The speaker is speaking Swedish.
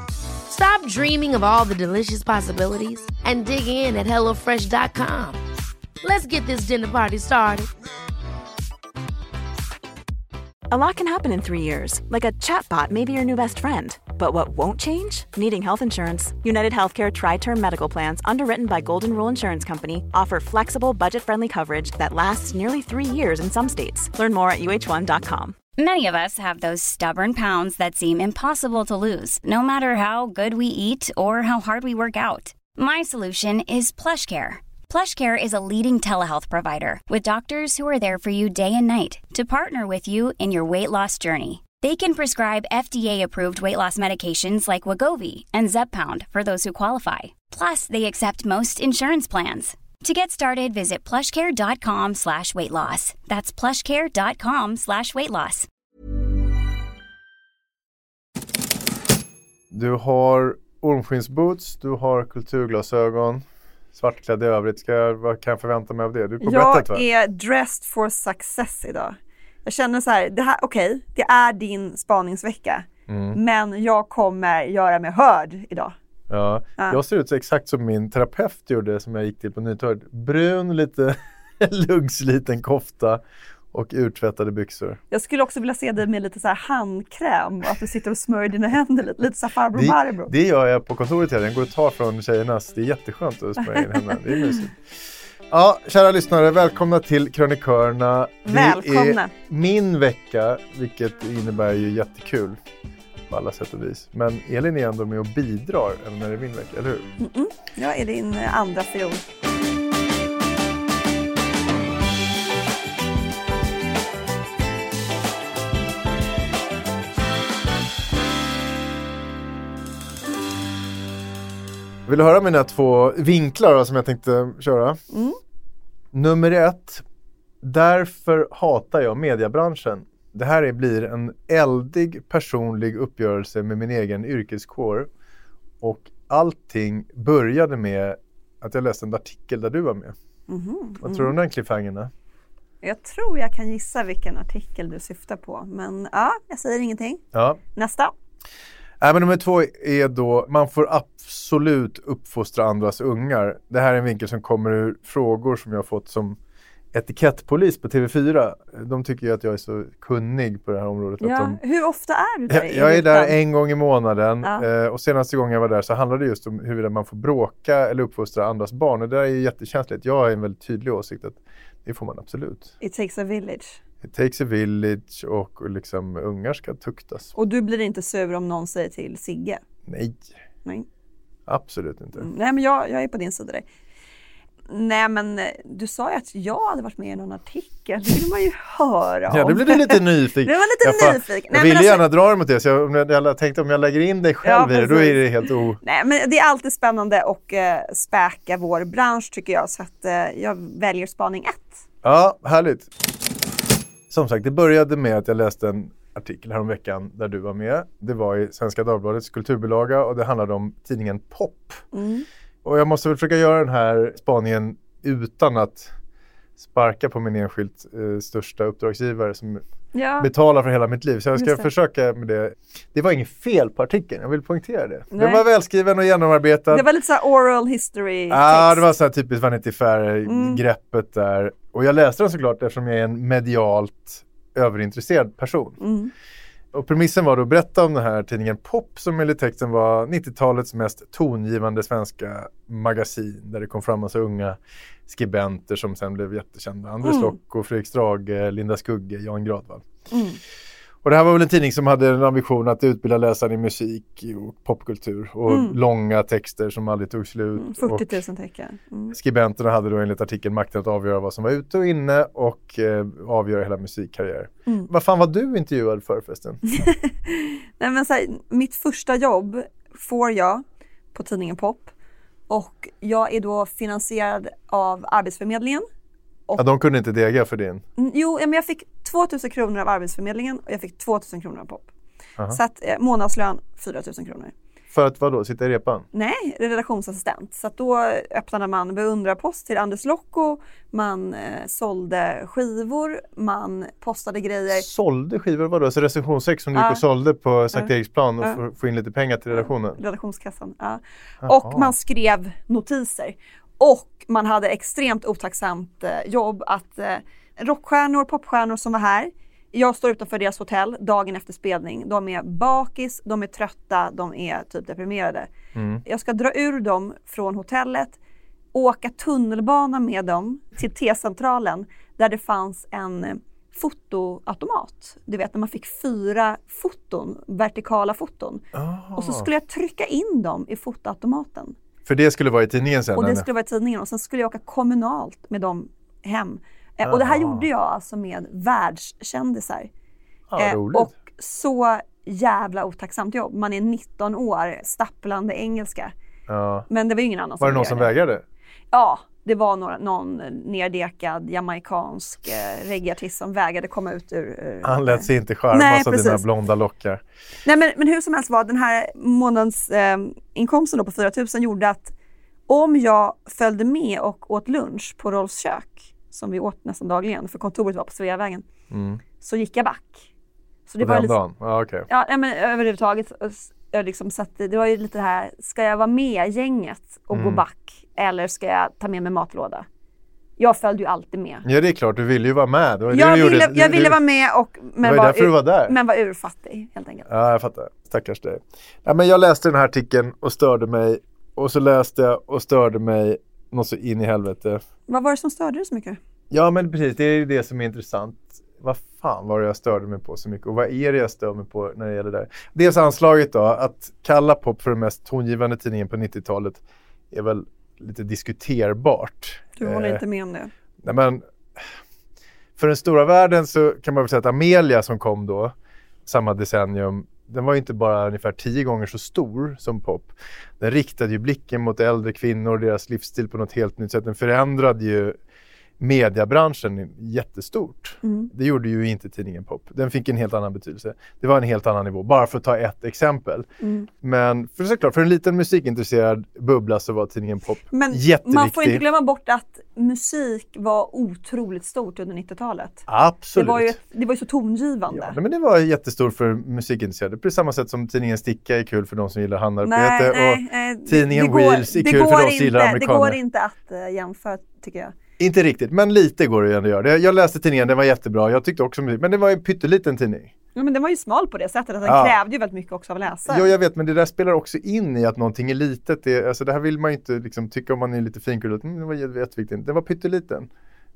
Stop dreaming of all the delicious possibilities and dig in at HelloFresh.com. Let's get this dinner party started. A lot can happen in three years, like a chatbot may be your new best friend. But what won't change? Needing health insurance. United Healthcare Tri Term Medical Plans, underwritten by Golden Rule Insurance Company, offer flexible, budget friendly coverage that lasts nearly three years in some states. Learn more at uh1.com. Many of us have those stubborn pounds that seem impossible to lose, no matter how good we eat or how hard we work out. My solution is PlushCare. PlushCare is a leading telehealth provider with doctors who are there for you day and night to partner with you in your weight loss journey. They can prescribe FDA-approved weight loss medications like Wagovi and Zepbound for those who qualify. Plus, they accept most insurance plans. To get started, visit plushcare.com slash weight loss. That's plushcare.com slash weight loss. Du har ormskinsboots, du har kulturglasögon, svartklädd i övrigt. Ska jag, vad kan jag förvänta mig av det? Du är på Jag bettet va? är dressed for success idag. Jag känner så här, det här okej, det är din spaningsvecka. Mm. Men jag kommer göra mig hörd idag. Ja. Ja. Jag ser ut så exakt som min terapeut gjorde som jag gick till på Nytorget. Brun, lite luggsliten kofta och urtvättade byxor. Jag skulle också vilja se dig med lite så här handkräm och att du sitter och smörjer dina händer lite, lite så här farbror Det, Barbro. det gör jag på kontoret tiden. Jag går och tar från tjejernas. Det är jätteskönt att smörja in händerna. Det är mysigt. Ja, kära lyssnare, välkomna till Krönikörerna. Det Välkomna. är min vecka, vilket innebär ju jättekul på alla sätt och vis. Men Elin är ändå med och bidrar även när det är min vecka, eller hur? Mm-mm. Jag är din andra fiol. Vill du höra mina två vinklar då, som jag tänkte köra? Mm. Nummer ett. Därför hatar jag mediebranschen. Det här är, blir en eldig personlig uppgörelse med min egen yrkeskår. Och allting började med att jag läste en artikel där du var med. Mhm, Vad tror du om den cliffhangern? Jag tror jag kan gissa vilken artikel du syftar på. Men ja, jag säger ingenting. Ja. Nästa. Nej, men nummer två är då, man får absolut uppfostra andras ungar. Det här är en vinkel som kommer ur frågor som jag har fått som etikettpolis på TV4. De tycker ju att jag är så kunnig på det här området. Ja, de, hur ofta är du där jag, jag är där en gång i månaden Ja. eh, och senaste gången jag var där så handlade det just om huruvida man får bråka eller uppfostra andras barn. Och det där är ju jättekänsligt. Jag har en väldigt tydlig åsikt att det får man absolut. It takes a village. It takes a village och liksom ungar ska tuktas. Och du blir inte sur om någon säger till Sigge? Nej, Nej. absolut inte. Mm, Nej men jag, jag är på din sida där. Nej men eh, du sa ju att jag hade varit med i någon artikel. Det vill man ju höra om. Ja, nu blir du lite nyfiken. Nu var lite jag, nyfiken. Jag Nej, vill men alltså- gärna dra det mot det, så jag, om jag, tänkte om jag lägger in dig själv Ja, i det, då är det helt o... Nej men det är alltid spännande att eh, späka vår bransch tycker jag. Så att eh, jag väljer spaning ett. Ja, härligt. Som sagt, det började med att jag läste en artikel häromveckan där du var med. Det var i Svenska Dagbladets kulturbilaga och det handlade om tidningen Pop. Mm. Och jag måste väl försöka göra den här spaningen utan att sparka på min enskilt eh, största uppdragsgivare som Ja. betalar för hela mitt liv. Så jag ska försöka med det. Det var inget fel på artikeln, jag vill poängtera det. Den Nej. var välskriven och genomarbetad. Det var lite så här oral history Ja, text. det var så här typiskt Vanity Mm. Fair-greppet där. Och jag läste den såklart eftersom jag är en medialt överintresserad person. Mm. Och premissen var då att berätta om den här tidningen Pop som enligt texten var 90-talets mest tongivande svenska magasin där det kom fram massa unga skribenter som sen blev jättekända. Anders Mm. Locko, Fredrik Strage, Linda Skugge, Jan Gradvall. Mm. Och det här var väl en tidning som hade en ambition att utbilda läsaren i musik och popkultur och Mm. långa texter som aldrig tog slut. Mm, och 40 000 tecken. Mm. skribenterna hade då enligt artikeln makten att avgöra vad som var ute och inne och eh, avgöra hela musikkarriär. Mm. Vad fan var du intervjuad för förresten? Nej, men så här, mitt första jobb får jag på tidningen Pop och jag är då finansierad av Arbetsförmedlingen. Ja, de kunde inte dega för din. Mm, Jo, men jag fick 2000 kronor av Arbetsförmedlingen och jag fick 2000 kronor av POP. Aha. Så att eh, månadslön 4000 kronor. För att vadå, sitta i repan? Nej, redaktionsassistent. Så att då öppnade man beundrarpost till Anders Lokko, man eh, sålde skivor, man postade grejer. Sålde skivor vadå? Så recensionssex som du gick och sålde på Sankt. Eriksplan och Ja. få- in lite pengar till redaktionen? redaktionskassan. Ja. Och man skrev notiser. Och man hade extremt otacksamt eh, jobb att eh, rockstjärnor, popstjärnor som var här. Jag står utanför deras hotell dagen efter spelning. De är bakis, de är trötta, de är typ deprimerade. Mm. Jag ska dra ur dem från hotellet, åka tunnelbana med dem till T-centralen där det fanns en fotoautomat. Du vet när man fick fyra foton, vertikala foton. Och så skulle jag trycka in dem i fotoautomaten. För det skulle vara i tidningen sen? Och det eller? skulle vara i tidningen och sen skulle jag åka kommunalt med dem hem. Eh, och det här gjorde jag alltså med världskändisar. Ja, Eh, och så jävla otacksamt jobb. Man är 19 år, stapplande engelska. ja. Men det var ju ingen annan Var det ville någon göra som vägrade? Ja, det var några, någon neddekad jamaicansk eh, reggaeartist som vägrade komma ut ur... ur Han lät sig inte charmas av dina blonda lockar. Nej men, men hur som helst var den här månads eh, på 4 000 gjorde att om jag följde med och åt lunch på Rolfs kök, som vi åt nästan dagligen för kontoret var på Sveavägen, Mm. så gick jag back. Så På var den lite, dagen? Ja, okej. ja, men överhuvudtaget, s- jag liksom satt, det var ju lite det här, ska jag vara med gänget och gå Mm. back eller ska jag ta med mig matlåda? Jag följde ju alltid med. Ja, det är klart. Du ville ju vara med. Det var det Jag du ville, gjorde. jag Du- ville vara med och, men, Det var var därför du var där. men var urfattig helt enkelt. Ja, jag fattar. Stackars dig. Ja, men jag läste den här artikeln och störde mig. Och så läste jag och störde mig något så in i helvete. Vad var det som störde dig så mycket? Ja, men precis. Det är det som är intressant. Vad fan var det jag störde mig på så mycket? Och vad är det jag stör mig på när det gäller det där? Dels anslaget då, att kalla pop för den mest tongivande tidningen på 90-talet är väl lite diskuterbart. Du håller Eh, inte med om det? Nej, men, för den stora världen så kan man väl säga att Amelia som kom då, samma decennium, den var ju inte bara ungefär tio gånger så stor som pop. Den riktade ju blicken mot äldre kvinnor och deras livsstil på något helt nytt sätt. Den förändrade ju mediebranschen jättestort. Mm. Det gjorde ju inte tidningen Pop. Den fick en helt annan betydelse. Det var en helt annan nivå, bara för att ta ett exempel. Mm. Men för såklart, för en liten musikintresserad bubbla så var tidningen Pop Men jätteviktig. man får inte glömma bort att musik var otroligt stort under 90-talet. Det Absolut. var, ju det var ju så tongivande. Ja, men det var jättestort för musikintresserade. På samma sätt som tidningen Sticka är kul för de som gillar handarbete. nej, och nej, tidningen det går- Wheels är det kul för de som gillar Det amerikaner. går inte att uh, jämföra tycker jag. Inte riktigt, men lite går det ju ändå att göra. Jag läste tidningen, den var jättebra. Jag tyckte också men det var en pytteliten tidning. Ja, men den var ju smal på det sättet att den Ja. krävde ju väldigt mycket också av läsaren. Jo, jag vet, men det där spelar också in i att någonting är litet. Det, alltså, det här vill man ju inte liksom, tycka om man är lite finkullig. Mm, det var jä- jätteviktigt. Den var pytteliten.